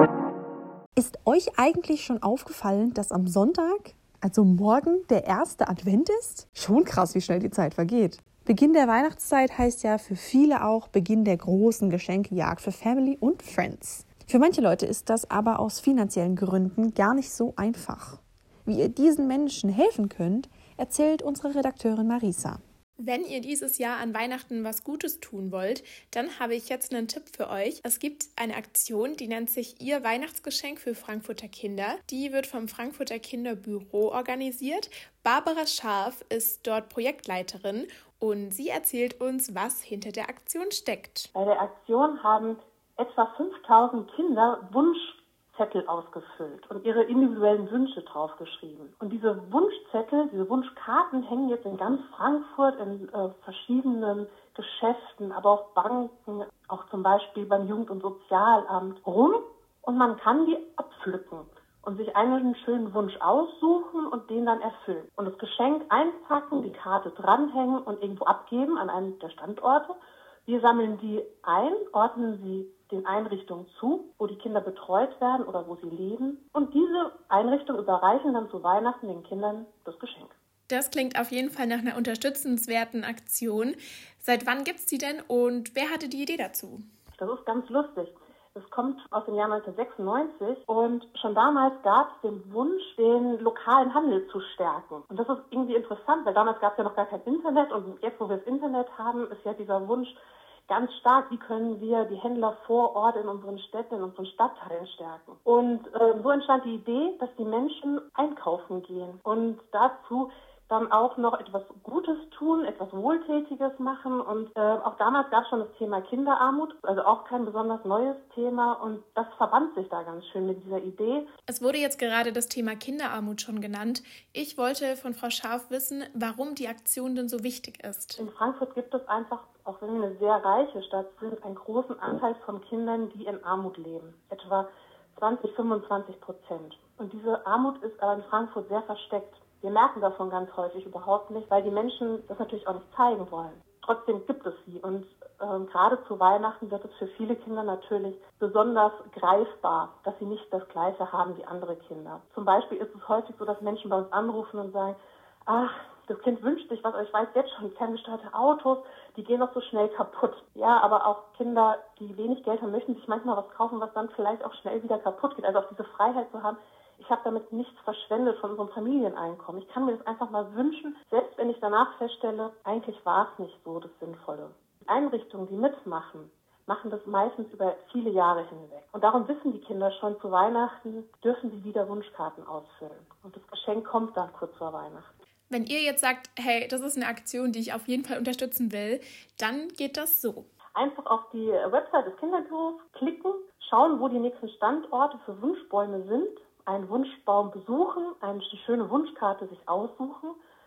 Ist euch eigentlich schon aufgefallen, dass am Sonntag, also morgen, der erste Advent ist? Schon krass, wie schnell die Zeit vergeht. Beginn der Weihnachtszeit heißt ja für viele auch Beginn der großen Geschenkejagd für Family und Friends. Für manche Leute ist das aber aus finanziellen Gründen gar nicht so einfach. Wie ihr diesen Menschen helfen könnt, erzählt unsere Redakteurin Marisa. Wenn ihr dieses Jahr an Weihnachten was Gutes tun wollt, dann habe ich jetzt einen Tipp für euch. Es gibt eine Aktion, die nennt sich Ihr Weihnachtsgeschenk für Frankfurter Kinder. Die wird vom Frankfurter Kinderbüro organisiert. Barbara Scharf ist dort Projektleiterin und sie erzählt uns, was hinter der Aktion steckt. Bei der Aktion haben etwa 5000 Kinder Wunsch Zettel ausgefüllt und ihre individuellen Wünsche draufgeschrieben. Und diese Wunschzettel, diese Wunschkarten hängen jetzt in ganz Frankfurt in äh, verschiedenen Geschäften, aber auch Banken, auch zum Beispiel beim Jugend- und Sozialamt rum. Und man kann die abpflücken und sich einen schönen Wunsch aussuchen und den dann erfüllen. Und das Geschenk einpacken, die Karte dranhängen und irgendwo abgeben an einem der Standorte. Wir sammeln die ein, ordnen sie den Einrichtungen zu, wo die Kinder betreut werden oder wo sie leben. Und diese Einrichtungen überreichen dann zu Weihnachten den Kindern das Geschenk. Das klingt auf jeden Fall nach einer unterstützenswerten Aktion. Seit wann gibt es die denn und wer hatte die Idee dazu? Das ist ganz lustig. Das kommt aus dem Jahr 1996 und schon damals gab es den Wunsch, den lokalen Handel zu stärken. Und das ist irgendwie interessant, weil damals gab es ja noch gar kein Internet und jetzt, wo wir das Internet haben, ist ja dieser Wunsch ganz stark, wie können wir die Händler vor Ort in unseren Städten, in unseren Stadtteilen stärken. Und äh, so entstand die Idee, dass die Menschen einkaufen gehen und dazu dann auch noch etwas Gutes tun, etwas Wohltätiges machen. Und äh, auch damals gab es schon das Thema Kinderarmut, also auch kein besonders neues Thema. Und das verband sich da ganz schön mit dieser Idee. Es wurde jetzt gerade das Thema Kinderarmut schon genannt. Ich wollte von Frau Scharf wissen, warum die Aktion denn so wichtig ist. In Frankfurt gibt es einfach auch wenn wir eine sehr reiche Stadt sind, einen großen Anteil von Kindern, die in Armut leben. Etwa 20, 25 Prozent. Und diese Armut ist aber in Frankfurt sehr versteckt. Wir merken davon ganz häufig überhaupt nicht, weil die Menschen das natürlich auch nicht zeigen wollen. Trotzdem gibt es sie und äh, gerade zu Weihnachten wird es für viele Kinder natürlich besonders greifbar, dass sie nicht das Gleiche haben wie andere Kinder. Zum Beispiel ist es häufig so, dass Menschen bei uns anrufen und sagen, ach, das Kind wünscht sich was, aber ich weiß jetzt schon, ferngesteuerte Autos, die gehen doch so schnell kaputt. Ja, aber auch Kinder, die wenig Geld haben, möchten sich manchmal was kaufen, was dann vielleicht auch schnell wieder kaputt geht. Also auch diese Freiheit zu haben, ich habe damit nichts verschwendet von unserem Familieneinkommen. Ich kann mir das einfach mal wünschen, selbst wenn ich danach feststelle, eigentlich war es nicht so das Sinnvolle. Einrichtungen, die mitmachen, machen das meistens über viele Jahre hinweg. Und darum wissen die Kinder schon, zu Weihnachten dürfen sie wieder Wunschkarten ausfüllen. Und das Geschenk kommt dann kurz vor Weihnachten. Wenn ihr jetzt sagt, hey, das ist eine Aktion, die ich auf jeden Fall unterstützen will, dann geht das so. Einfach auf die Website des Kinderbüros klicken, schauen, wo die nächsten Standorte für Wunschbäume sind, einen Wunschbaum besuchen, eine schöne Wunschkarte sich aussuchen,